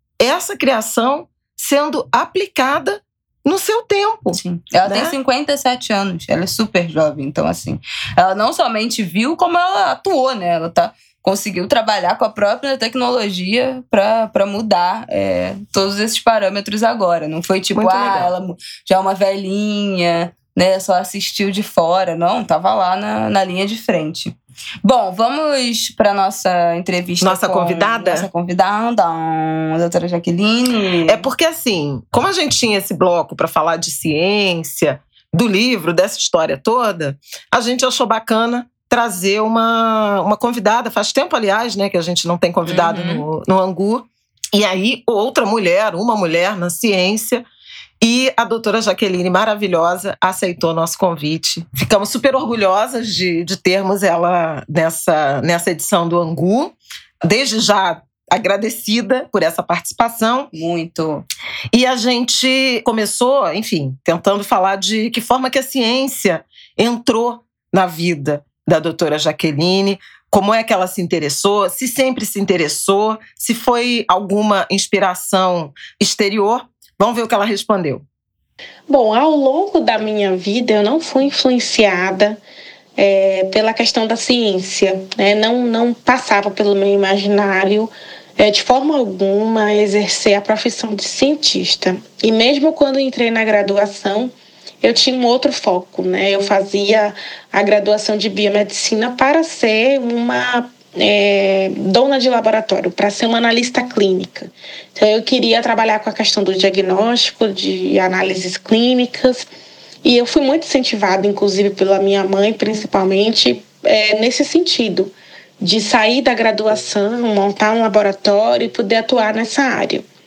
essa criação sendo aplicada no seu tempo. Sim. Ela né? tem 57 anos, ela é super jovem, então assim, ela não somente viu como ela atuou, né? Ela tá conseguiu trabalhar com a própria tecnologia para mudar é, todos esses parâmetros agora. Não foi tipo, Muito ah, legal. ela já é uma velhinha, né? Só assistiu de fora. Não, tava lá na, na linha de frente. Bom, vamos para nossa entrevista. Nossa convidada? Nossa convidada, a doutora Jaqueline. É porque, assim, como a gente tinha esse bloco para falar de ciência, do livro, dessa história toda, a gente achou bacana trazer uma, uma convidada. Faz tempo, aliás, né, que a gente não tem convidado Uhum. no, no Angu. E aí, outra mulher, uma mulher na ciência. E a doutora Jaqueline, maravilhosa, aceitou nosso convite. Ficamos super orgulhosas de, de termos ela nessa, nessa edição do Angu. Desde já agradecida por essa participação. Muito. E a gente começou, enfim, tentando falar de que forma que a ciência entrou na vida da doutora Jaqueline, como é que ela se interessou, se sempre se interessou, se foi alguma inspiração exterior. Vamos ver o que ela respondeu. Bom, ao longo da minha vida, eu não fui influenciada é, pela questão da ciência, né? não, não passava pelo meu imaginário é, de forma alguma exercer a profissão de cientista. E mesmo quando entrei na graduação, eu tinha um outro foco, né? Eu fazia a graduação de biomedicina para ser uma é, dona de laboratório, para ser uma analista clínica. Então, eu queria trabalhar com a questão do diagnóstico, de análises clínicas, e eu fui muito incentivada, inclusive pela minha mãe, principalmente, é, nesse sentido, de sair da graduação, montar um laboratório e poder atuar nessa área.